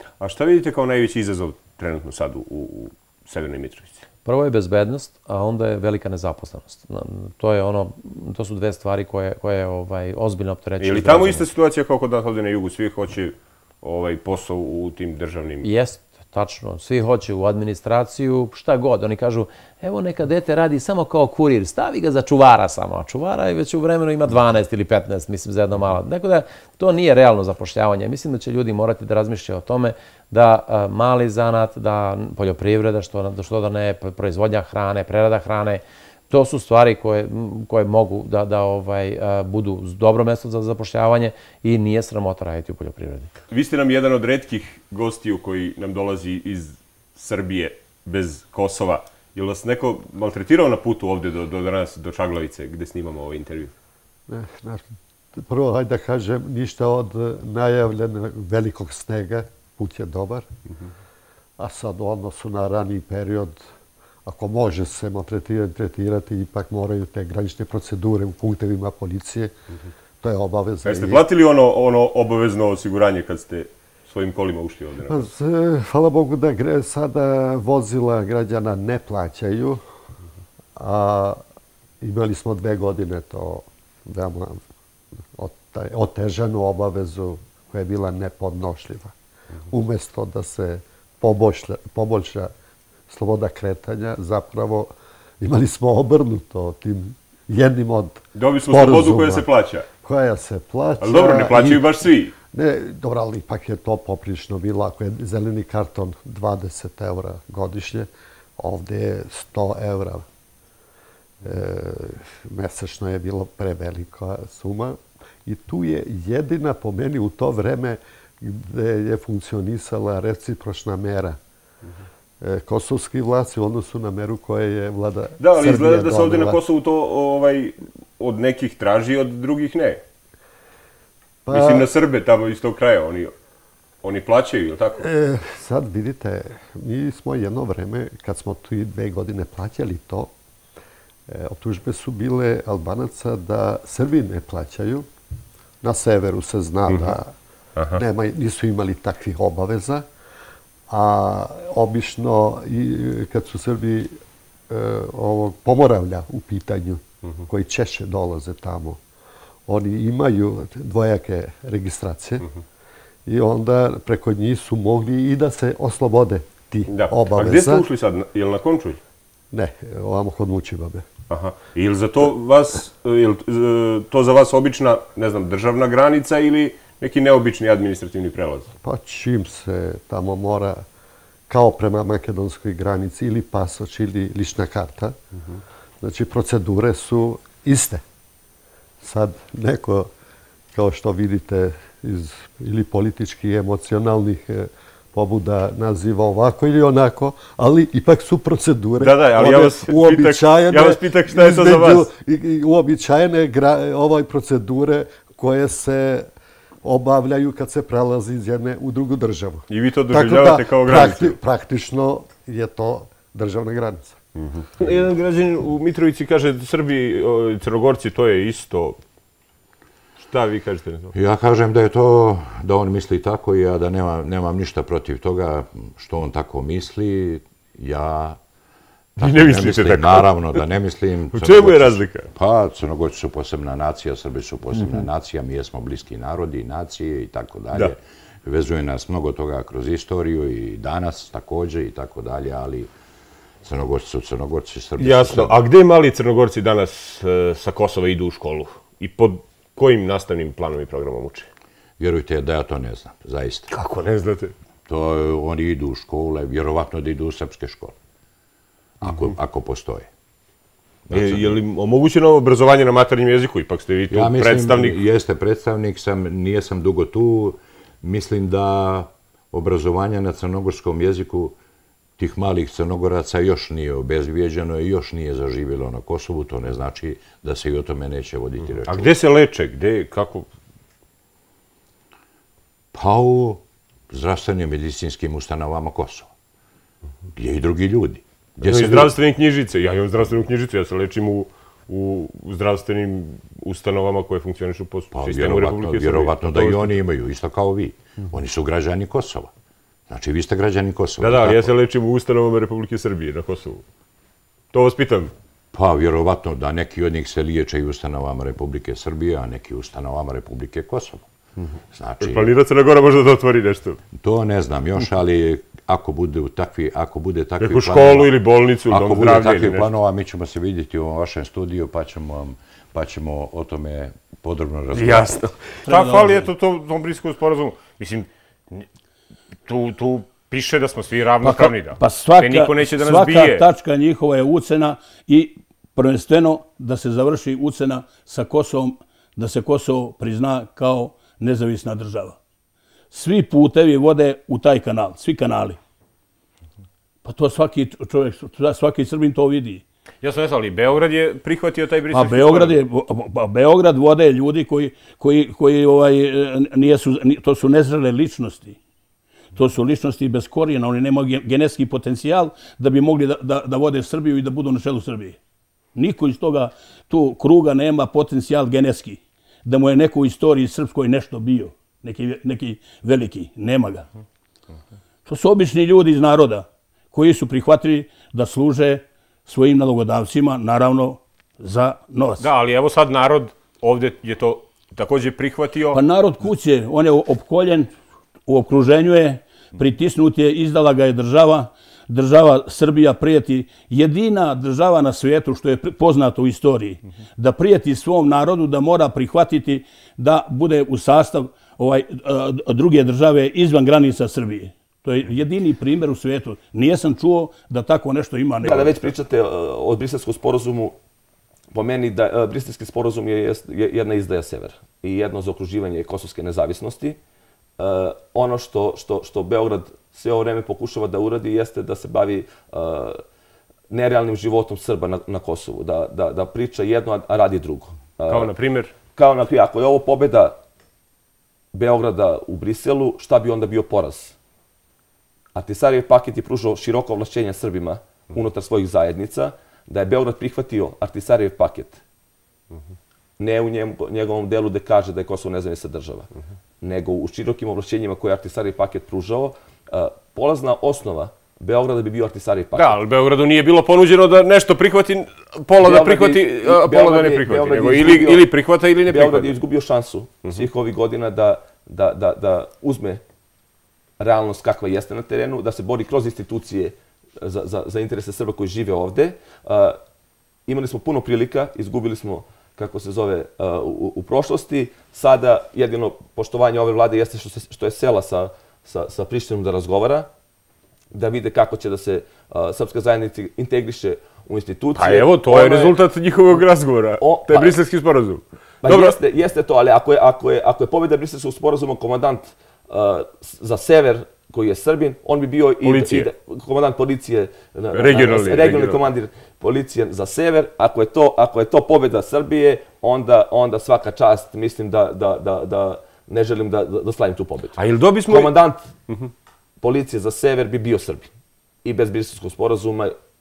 A šta vidite kao najveći izazov trenutno sad u, u Severnoj Mitrovici? Prvo je bezbednost, a onda je velika nezaposlenost. To je ono, to su dve stvari koje, koje ovaj, ozbiljno opterećuju. Je li tamo ista situacija kao kod nas ovdje na jugu? Svi hoće ovaj posao u tim državnim... Jest, tačno, svi hoće u administraciju, šta god. Oni kažu, evo neka dete radi samo kao kurir, stavi ga za čuvara samo. A čuvara je već u vremenu ima 12 ili 15, mislim, za jedno malo. Neko da to nije realno zapošljavanje. Mislim da će ljudi morati da razmišljaju o tome da mali zanat, da poljoprivreda, što, što da ne proizvodnja hrane, prerada hrane, To su stvari koje, koje mogu da, da ovaj, budu dobro mjesto za zapošljavanje i nije sramota raditi u poljoprivredi. Vi ste nam jedan od redkih gostiju koji nam dolazi iz Srbije bez Kosova. Je li vas neko maltretirao na putu ovdje do, do danas, do Čaglavice, gdje snimamo ovaj intervju? Ne, znaš, prvo, hajde da kažem, ništa od najavljenog velikog snega, put je dobar. A sad u odnosu na rani period, ako može se maltretirati, tretirati, ipak moraju te granične procedure u punktevima policije. To je obaveza. Jeste platili ono, ono obavezno osiguranje kad ste svojim kolima ušli ovdje? Pa, hvala Bogu da gre, sada vozila građana ne plaćaju, a imali smo dve godine to veoma otežanu obavezu koja je bila nepodnošljiva. Umesto da se poboljša, poboljša sloboda kretanja, zapravo imali smo obrnuto tim jednim od Dobili smo slobodu koja se plaća. Koja se plaća. Ali dobro, ne plaćaju baš svi. Ne, dobro, ali ipak je to poprično bilo. Ako je zeleni karton 20 eura godišnje, ovdje je 100 eura. E, mesečno je bilo prevelika suma. I tu je jedina po meni u to vreme gde je funkcionisala recipročna mera. E, kosovski vlasti u odnosu na meru koje je vlada Srbije Da, ali izgleda da se ovdje na Kosovu to ovaj, od nekih traži, od drugih ne. Pa, Mislim na Srbe tamo iz tog kraja, oni, oni plaćaju, ili tako? E, sad vidite, mi smo jedno vreme, kad smo tu dve godine plaćali to, e, optužbe su bile Albanaca da Srbi ne plaćaju. Na severu se zna mhm. da nema, nisu imali takvih obaveza. A obično, i, kad su Srbi e, ovog pomoravlja u pitanju, uh mhm. -huh. koji češće dolaze tamo, oni imaju dvojake registracije i onda preko njih su mogli i da se oslobode ti da. obaveza. A gdje ste ušli sad? Je li na Končulj? Ne, ovamo kod Mučibabe. Aha. Ili za to vas, ili to za vas obična, ne znam, državna granica ili neki neobični administrativni prelaz? Pa čim se tamo mora, kao prema makedonskoj granici, ili pasoć ili lična karta, uh -huh. znači procedure su iste sad neko, kao što vidite, iz ili politički i emocionalnih e, pobuda naziva ovako ili onako, ali ipak su procedure da, da, ali ja vas uobičajene, ja vas pitak šta je to za vas? Uobičajene ovaj procedure koje se obavljaju kad se prelazi iz jedne u drugu državu. I vi to doživljavate kao granicu? Prakti, praktično je to državna granica. Mm Jedan građanin u Mitrovici kaže da Srbi i Crnogorci to je isto. Šta vi kažete na to? Ja kažem da je to, da on misli tako i ja da nema, nemam ništa protiv toga što on tako misli. Ja tako ne, mislite mislim, tako? Naravno da ne mislim. U čemu je razlika? Pa, Crnogorci su posebna nacija, Srbi su posebna mm -hmm. nacija, mi jesmo bliski narodi, nacije i tako dalje. Vezuje nas mnogo toga kroz istoriju i danas također i tako dalje, ali Crnogorci su Crnogorci, Srbi Jasno. A gde mali Crnogorci danas e, sa Kosova idu u školu? I pod kojim nastavnim planom i programom uče? Vjerujte da ja to ne znam, zaista. Kako ne znate? To oni idu u škole, vjerovatno da idu u srpske škole. Ako, mm -hmm. ako postoje. Znači, je, je li omogućeno obrazovanje na maternjem jeziku? Ipak ste vi tu ja mislim, predstavnik? Jeste predstavnik, sam, nije sam dugo tu. Mislim da obrazovanje na crnogorskom jeziku tih malih crnogoraca još nije obezbijeđeno i još nije zaživjelo na Kosovu, to ne znači da se i o tome neće voditi reč. A gdje se leče? Gdje, kako? Pa u zdravstvenim medicinskim ustanovama Kosova. Gdje i drugi ljudi. Gdje se zdravstvene knjižice? Ja imam zdravstvenu knjižicu, ja se lečim u, u zdravstvenim ustanovama koje funkcionišu po pa, sistemu Republike Srbije. Vjerovatno da i oni imaju, isto kao vi. Oni su građani Kosova. Znači, vi ste građani Kosova. Da, da, ali ja se lečim u ustanovama Republike Srbije na Kosovu. To vas pitam. Pa, vjerovatno da neki od njih se liječe i ustanovama Republike Srbije, a neki ustanovama Republike Kosova. Znači... Planira Crna Gora možda da otvori nešto? To ne znam još, ali ako bude u takvi, ako bude takvi Neku školu planova, ili bolnicu, dom zdravlja ili nešto. Ako bude takvi planova, mi ćemo se vidjeti u vašem studiju, pa ćemo, pa ćemo o tome podrobno razgovarati. Jasno. Šta fali, eto, to, tom briskom sporazumu? Mislim, tu, tu piše da smo svi ravnopravni. Pa, pa svaka, niko neće da nas svaka bije. tačka njihova je ucena i prvenstveno da se završi ucena sa Kosovom, da se Kosovo prizna kao nezavisna država. Svi putevi vode u taj kanal, svi kanali. Pa to svaki čovjek, svaki Srbin to vidi. Ja sam ne ali Beograd je prihvatio taj briselski sporazum. Beograd je, pa Beograd vode ljudi koji, koji, koji ovaj, nije su, to su nezrele ličnosti. To su ličnosti bez korijena, oni nemaju genetski potencijal da bi mogli da, da, da vode Srbiju i da budu na čelu Srbije. Niko iz toga tu kruga nema potencijal genetski. Da mu je neko u istoriji srpskoj nešto bio. Neki, neki veliki. Nema ga. To su obični ljudi iz naroda koji su prihvatili da služe svojim nalogodavcima, naravno, za novac. Da, ali evo sad narod ovdje je to također prihvatio. Pa narod kuće, on je opkoljen, u okruženju je, pritisnut je, izdala ga je država, država Srbija prijeti, jedina država na svijetu što je poznato u istoriji, da prijeti svom narodu da mora prihvatiti da bude u sastav ovaj druge države izvan granica Srbije. To je jedini primjer u svijetu. Nije sam čuo da tako nešto ima. Kada već pričate e, o briselskom sporozumu, po meni da e, briselski sporozum je jedna izdaja severa i jedno zaokruživanje kosovske nezavisnosti. E, ono što, što, što Beograd sve ovo vreme pokušava da uradi jeste da se bavi nerealnim životom Srba na, na Kosovu. Da, da, da priča jedno, a radi drugo. Kao na primjer? Kao na primjer, ako je ovo pobjeda Beograda u Briselu, šta bi onda bio poraz? Artisarijev paket je pružao široko ovlašćenja Srbima unutar svojih zajednica, da je Beograd prihvatio Artisarijev paket. Ne u njegovom delu da kaže da je Kosovo nezavisna država, nego u širokim ovlašćenjima koje je Artisarijev paket pružao, polazna osnova Beograda bi bio Artisarijev paket. Da, ali Beogradu nije bilo ponuđeno da nešto prihvati, pola da prihvati, pola da ne prihvati, nego ili, ili prihvata ili ne prihvati. Beograd je izgubio šansu svih ovih godina da, da, da, da uzme realnost kakva jeste na terenu, da se bori kroz institucije za, za, za interese Srba koji žive ovde. Uh, imali smo puno prilika, izgubili smo kako se zove uh, u, u prošlosti. Sada jedino poštovanje ove vlade jeste što, se, što je sela sa, sa, sa Prištinom da razgovara, da vide kako će da se uh, srpska zajednica integriše u institucije. Pa evo, to je rezultat njihovog razgovora, o, pa, briselski sporazum. Pa Dobro. Jeste, jeste to, ali ako je, ako je, ako je pobjeda briselskog sporazuma, komandant uh, za sever koji je Srbin, on bi bio i, i komandant policije, regionalni, regionalni komandir policije za sever. Ako je to, ako je to pobjeda Srbije, onda, onda svaka čast, mislim da, da, da, da ne želim da, da slavim tu pobjedu. A ili dobi smo... Komandant policije za sever bi bio Srbin. I bez briselskog sporazuma,